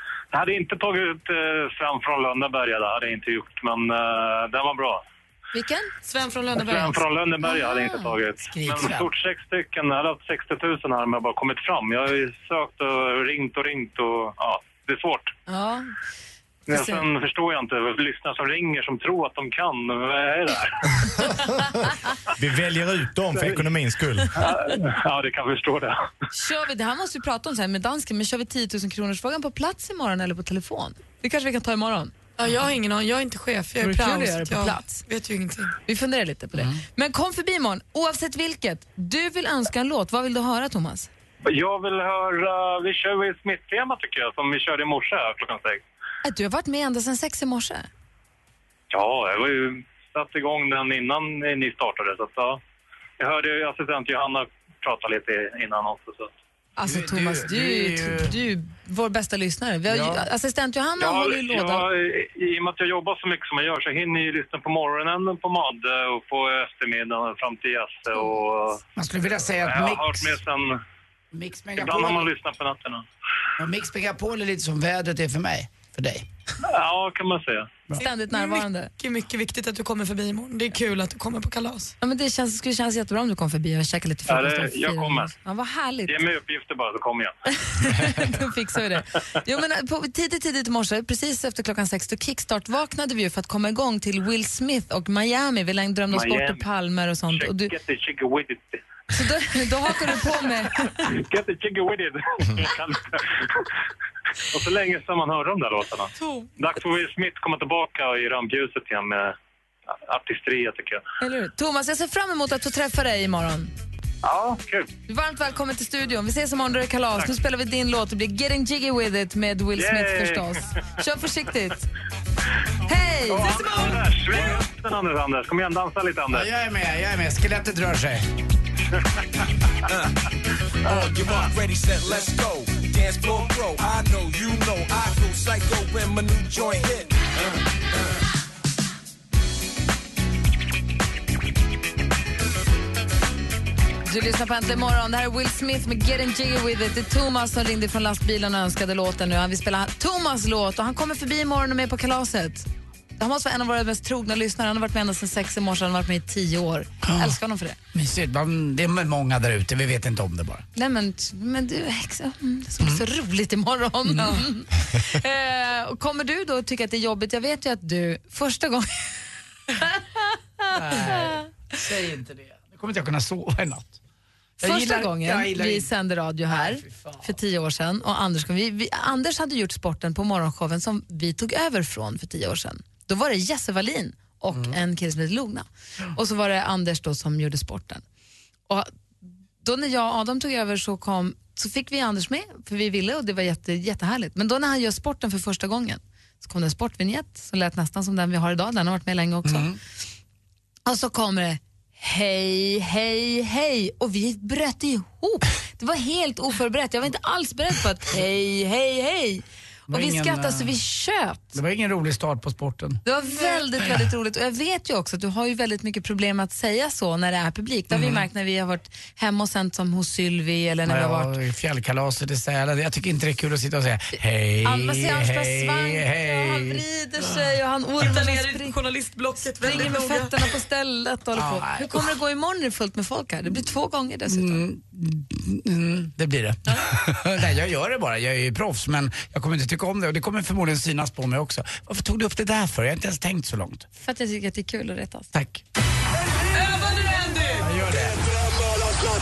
Jag hade inte tagit ut eh, Sven från Lönneberga, det hade jag inte gjort, men eh, den var bra. Vilken? Sven från Sven från Lönneberga hade jag inte tagit. Men Sven. stort sex stycken, jag hade haft 60 000 här om jag bara kommit fram. Jag har ju sökt och ringt och ringt och ja, det är svårt. Ja. Men sen förstår jag inte, lyssnare som ringer som tror att de kan, vad är det här? Vi väljer ut dem för ekonomins skull. Ja, det kan jag förstå det. Kör vi, det här måste vi prata om sen med dansken, men kör vi 10 000 kronors frågan på plats imorgon eller på telefon? Det kanske vi kan ta imorgon. Ja, jag har ingen aning, jag är inte chef, jag är Vore kul att praost. göra det på jag plats. vet ju ingenting. Vi funderar lite på det. Men kom förbi imorgon, oavsett vilket. Du vill önska en låt. Vad vill du höra, Thomas? Jag vill höra, vi kör ju smittema tycker jag, som vi körde i morse här klockan sex. Att du har varit med ända sedan sex i morse. Ja, jag var ju satt igång den innan ni startade. Så att, ja. Jag hörde ju assistent Johanna prata lite innan också. Så. att- Alltså Thomas, du, är ju- typ- du är du, är ju vår bästa lyssnare. Vi har, ju- Ja. Assistent Johanna Jag, håller ju låda. jag, i- I och med att jag jobbar så mycket som jag gör så hinner jag ju lyssna på morgonen på Madde och på eftermiddagen fram till Jasse och... Man skulle vilja säga Jag att har mix, hört med sen... mix Ibland har man Megapol, lyssnat på nätterna. ja, mix Megapol är lite som vädret är för mig. För dig. Ja, kan man säga. Ständigt närvarande. Mycket, mycket viktigt att du kommer förbi imorgon. Det är kul att du kommer på kalas. Ja, men det känns, skulle kännas jättebra om du kom förbi och käkade lite Ja, frukost. det, och jag firade. kommer. Ja, vad härligt. Ge mig uppgifter bara så kommer jag. Då fixar vi det. Jo, men eh, på, tidigt, tidigt i morse, precis efter klockan sex, då kickstart-vaknade vi ju för att komma igång till Will Smith och Miami. Vi längd- drömde oss bort Miami. och palmer och sånt. Och du, Get the chicken with it. så då, då hakar du på med... Get the chicken with it. Jag kan inte. och så länge som man hör de där låtarna. Dags för Will Smith komma tillbaka i rampljuset igen med artisteriet tycker jag. Eller hur? Thomas, jag ser fram emot att få träffa dig imorgon. Ja, kul. Du är varmt välkommen till studion. Vi ses imorgon då det är kalas. Nu spelar vi din låt. Det blir Getting Jiggy With It med Will Yay! Smith förstås. Kör försiktigt. Hej! Ses imorgon! Anders, sväng upp den Anders, Anders. Kom igen, dansa lite Anders. Jag är med, jag är med. Skelettet rör sig. Uh, get up, ready, set, let's go. Dance floor pro, I know, you know, I go psycho when my new joint hit. Uh, uh. Du lyssnar på Äntligen morgon. Det här är Will Smith med Getting Jiggy With It. Det är Thomas som ringde från lastbilen och önskade låten nu. Han vill spela Thomas låt och han kommer förbi imorgon och är med på kalaset. Han måste vara en av våra mest trogna lyssnare. Han har varit med ända sedan sex i morse. Han har varit med i tio år. Jag älskar honom för det. Mysigt. Man- Det är många där ute, vi vet inte om det bara. Nej men, men du häxa, mm, det ska bli så roligt imorgon. eh, och kommer du då tycka att det är jobbigt? Jag vet ju att du första gången... Nej, säg inte det. Nu kommer inte jag kunna sova i natt. Jag Första gillar- gången jag gillar vi inte- sände radio här för tio år sedan och Anders, kom, vi, vi, Anders hade gjort sporten på morgonshowen som vi tog över från för tio år sedan. Då var det Jesse Wallin och Mm. en kille som hette Logna. Och så var det Anders då som gjorde sporten. Och då när jag och Adam tog över så, kom, så fick vi Anders med, för vi ville och det var jätte, jättehärligt. Men då när han gör sporten för första gången så kom det en sportvignett som lät nästan som den vi har idag, den har varit med länge också. Mm. Och så kommer det hej, hej, hej och vi bröt ihop. Det var helt oförberett. Jag var inte alls beredd på att hej, hej, hej. var Och vi ingen, skrattade eh, så vi köp. Det var ingen rolig start på sporten. Det var väldigt, väldigt roligt. Och jag vet ju också att du har ju väldigt mycket problem att säga så när det är publik. Det har vi Mm. märkt när vi har varit hemma och sänt som hos Sylvi eller när vi har varit... Ja, fjällkalaset i Sälen. Jag tycker inte det är kul att sitta och säga hej, Alma man ser hans hej, svank och han hej. vrider sig och han Tittar ormar ner i journalistblocket Springer väldigt med noga. fötterna på stället och håller på. Ja, Hur kommer det gå imorgon när det är fullt med folk här? Det blir två gånger dessutom. Mm, det blir det. Nej, jag gör det bara. Jag är ju proffs, men jag kommer inte tycka om det och det kommer förmodligen synas på mig också. Varför tog du upp det där för? Jag har inte ens tänkt så långt. För att jag tycker att det är kul att retas. Tack. Öva nu, Andy! Jag gör det.